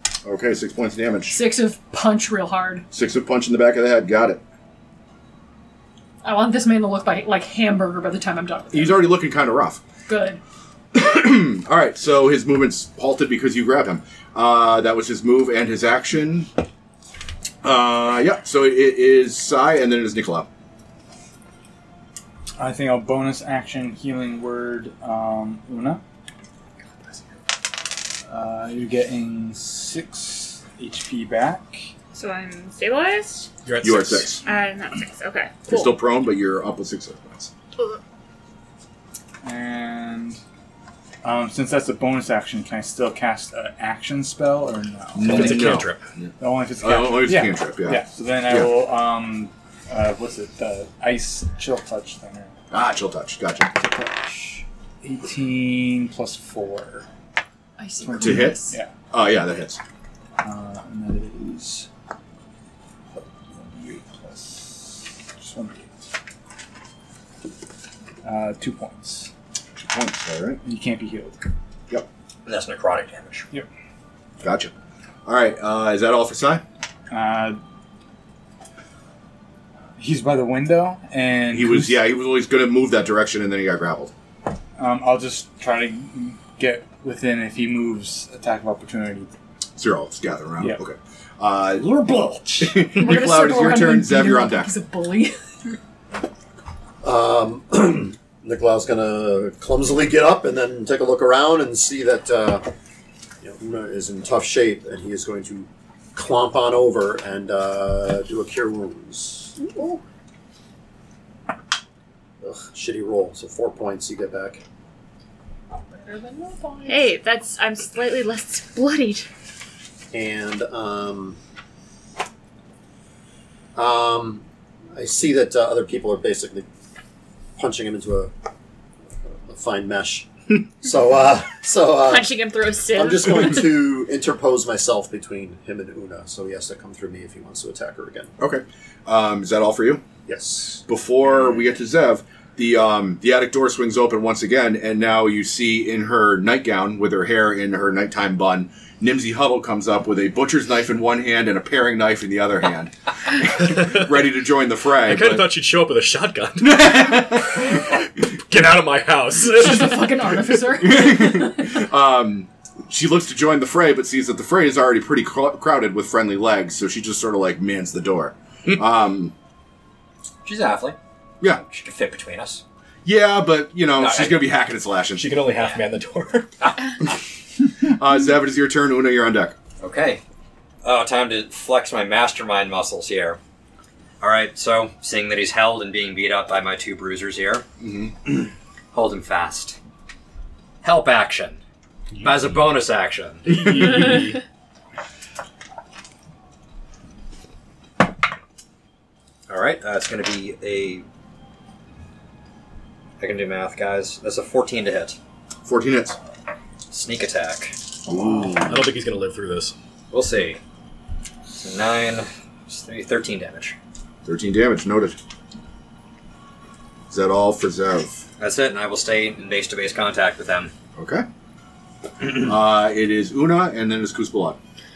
Okay, six points of damage. Six of punch real hard. Six of punch in the back of the head. Got it. I want this man to look like like hamburger by the time I'm done. With him. He's already looking kind of rough. Good. All right, so his movement's halted because you grab him. Uh, that was his move and his action. Uh, yeah, so it is Sai, and then it is Nicolau. I think I'll bonus action healing word um, Una. Uh, you're getting six HP back. So I'm stabilized? You're at You are six. Uh, not six. Okay. You're Cool. still prone, but you're up with six hit points. And um, since that's a bonus action, can I still cast an action spell or no? If it's a No. cantrip. Only if it's a Oh, cantrip. only if it's a yeah. cantrip, yeah. So then I Yeah. will. Um, uh, what's it? The ice chill touch thing. or- Ah, chill touch. Gotcha. Touch. 18 plus 4. I see. To hit? Yes. Yeah. Oh, yeah, that hits. Uh, and that is. Just one d8. Uh, two points. Two points, all right. And you can't be healed. And that's necrotic damage. Gotcha. All right, uh, is that all for Sai? Uh, he's by the window, and He was, Kus- yeah, he was always going to move that direction, and then he got grappled. Um, I'll just try to get within. If he moves, attack of opportunity. Zero, it's gathering around. Yeah. Okay. Uh, Lure bulge. We're gonna Nicolau, it's circle your around turn. and beat Zev, him you're up on like deck. He's a bully. Um, Nikolau's gonna clumsily get up and then take a look around and see that uh, you know, Una is in tough shape, and he is going to clomp on over and uh, do a cure wounds. Ugh, shitty roll. So four points you get back. Hey, that's I'm slightly less bloodied. and um, um, I see that uh, other people are basically punching him into a, a fine mesh. so, uh, so uh, Punching him through a sieve. I'm just going to interpose myself between him and Una, so he has to come through me if he wants to attack her again. Okay. Um, is that all for you? Yes. Before we get to Zev, the um, the attic door swings open once again, and now you see in her nightgown with her hair in her nighttime bun, Nimsy Huddle comes up with a butcher's knife in one hand and a paring knife in the other hand, ready to join the fray. I kind but- of thought she'd show up with a shotgun. Get out of my house. She's a fucking artificer. she looks to join the fray, but sees that the fray is already pretty cro- crowded with friendly legs, so she just sort of like mans the door. um, She's an halfling. yeah, She could fit between us. yeah, but you know No, she's I- gonna be hacking and slashing. she can only half man the door. uh, Zev, it is your turn. Una, you're on deck. Okay. Oh, time to flex my mastermind muscles here. All right, so seeing that he's held and being beat up by my two bruisers here, hold him fast. Help action. As a bonus action. All right, uh, it's going to be a. I can do math, guys. That's a 14 to hit. Fourteen hits. Sneak attack. I don't think he's going to live through this. We'll see. So 9, it's three- 13 damage. Thirteen damage. Noted. Is that all for Zev? That's it, and I will stay in base to base contact with them. Okay. uh, it is Una, and then it's Kuzbalat.